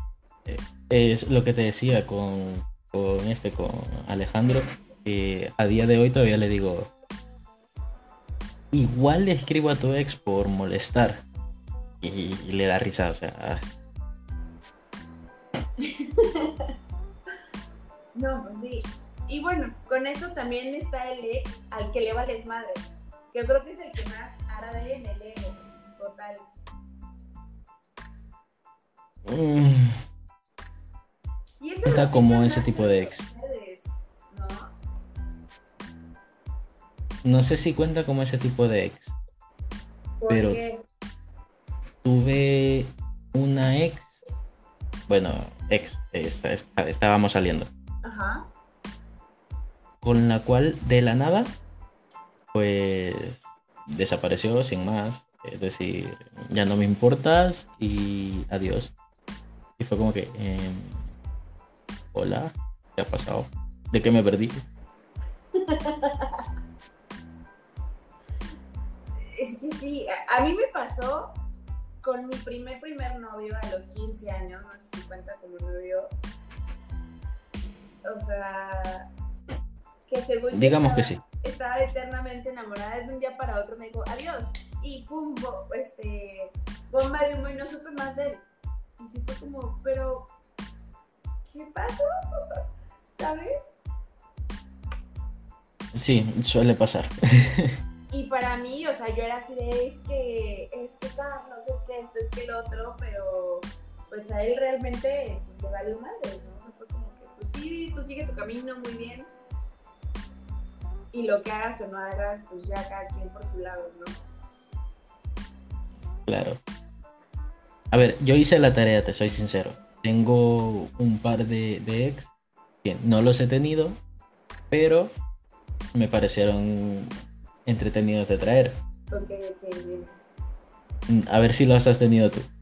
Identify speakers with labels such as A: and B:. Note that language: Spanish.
A: Es lo que te decía con, con este, con Alejandro, que a día de hoy todavía le digo, igual le escribo a tu ex por molestar. Y, le da risa, o sea. Ah.
B: no, pues sí. Y bueno, con eso también está el ex al que le vales madre. Que creo que es el que más hará de en el ego. Total.
A: Mm. Está como ese tipo de ex. ¿no? sé si cuenta como ese tipo de ex. pero tuve una ex, bueno, ex, estábamos saliendo. Ajá. Con la cual de la nada, pues desapareció sin más. Es decir, ya no me importas y adiós. Y fue como que, em, hola, ¿qué ha pasado? ¿De qué me perdí?
B: es que sí, a, mí me pasó con mi primer primer novio a los 15 años, no sé si cuenta como novio. O sea, que según
A: Digamos que sí.
B: Estaba eternamente enamorada, de un día para otro me dijo adiós. Y pum, este, bomba de humo y no supe más de él. Y sí fue como, pero, ¿qué pasó? ¿Sabes?
A: Sí, suele pasar.
B: Y para mí, o sea, yo era así de, es que, es que Carlos, es que esto, es que el otro, pero pues a él realmente pues, le valió madre, ¿no? Fue como que, pues sí, tú sigue tu camino muy bien. Y lo que hagas o no hagas, pues ya cada quien por su lado, ¿no?
A: Claro. A ver, yo hice la tarea, te soy sincero. Tengo un par de, de ex que no los he tenido, pero me parecieron entretenidos de traer.
B: Ok, ok, bien.
A: Mm, a ver si los has tenido tú.